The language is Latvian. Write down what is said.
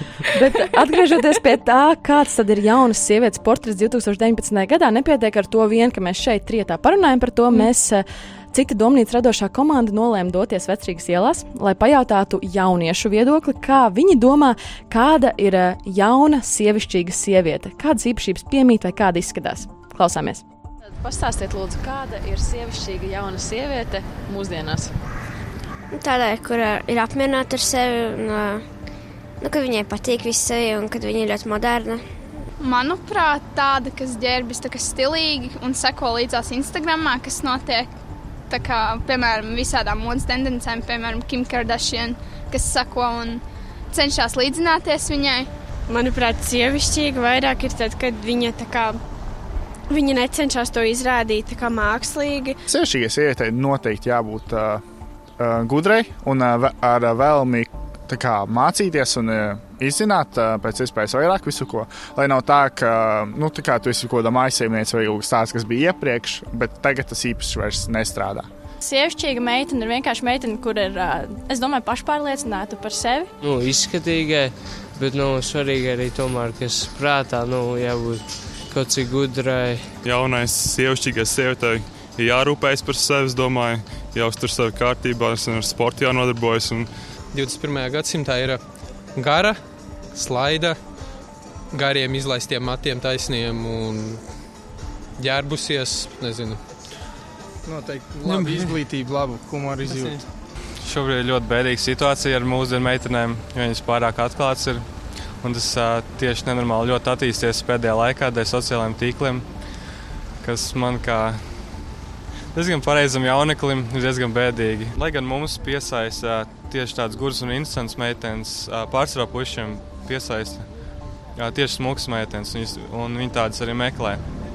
Bet atgriežoties pie tā, kāds tad ir jaunas sievietes portrets 2019. gadā, nepietiek ar to vien, ka mēs šeit trietā parunājam par to. Mēs, eh, Cita domnīca radošā komanda nolēma doties vecrīgas ielās, lai pajautātu jauniešu viedokli, kā viņi domā, kāda ir eh, jauna sievišķīga sieviete, kādas īpašības piemīt vai kāda izskatās. Klausāmies! Pastāstiet, lūdzu, kāda ir sievišķīga jauna sieviete mūsdienās? Tādai, kur ā, ir apmierināta ar sevi, un ā, nu, ka viņai patīk viss sevi, un kad viņa ir ļoti moderna. Manuprāt, tāda, kas ģērbjas tā kā stilīgi un seko līdzās Instagram, kas notiek. Tā kā, piemēram, visādām modes tendencēm, piemēram, Kim Kardashian, kas sako un cenšas līdzināties viņai. Manuprāt, sievišķīga vairāk ir tad, kad viņa tā kā. Viņa necenšas to izrādīt tā kā mākslīgi. Sievišķīgai sievietei noteikti jābūt uh, uh, gudrai un uh, ar uh, vēlmi kā, mācīties un uh, izzināt uh, pēc iespējas vairāk visu ko. Lai nav tā, ka nu, tā kā, tu esi kaut kāda maisaimniece vai kas tāds, kas bija iepriekš, bet tagad tas īpaši vairs nestrādā. Sievišķīga meitene ir vienkārši meitene, kur ir, ā, es domāju, pašpārliecināta par sevi. nu, izskatīgai, bet nu, svarīgi arī tomēr, kas prātā nu, jābūt kaut cik gudrai. jaunais sievišķīgais sievietei ir jārūpējas par sevi, es domāju, jāuztur sevi kārtībā, ar sportu jānodarbojas. Un 21. gadsimtā ir gara, slaida, gariem izlaistiem matiem taisniem un ģērbusies, nezinu. Noteikti labi izglītība, labu humoru izjūtu. šobrīd ir ļoti bēdīga situācija ar mūsdienu meitenēm, jo viņas pārāk atklātas ir. Un tas uh, tieši nenormāli ļoti attīstījies pēdējā laikā dēļ sociālajiem tīkliem, kas man kā diezgan pareizam jauneklim ir diezgan bēdīgi. Lai gan mums piesaista tieši tāds gurs un interesants meitenes, uh, pārsvarā pušiem piesaista jā, tieši smukas meitenes, un, viņas- un viņi tādas arī meklē.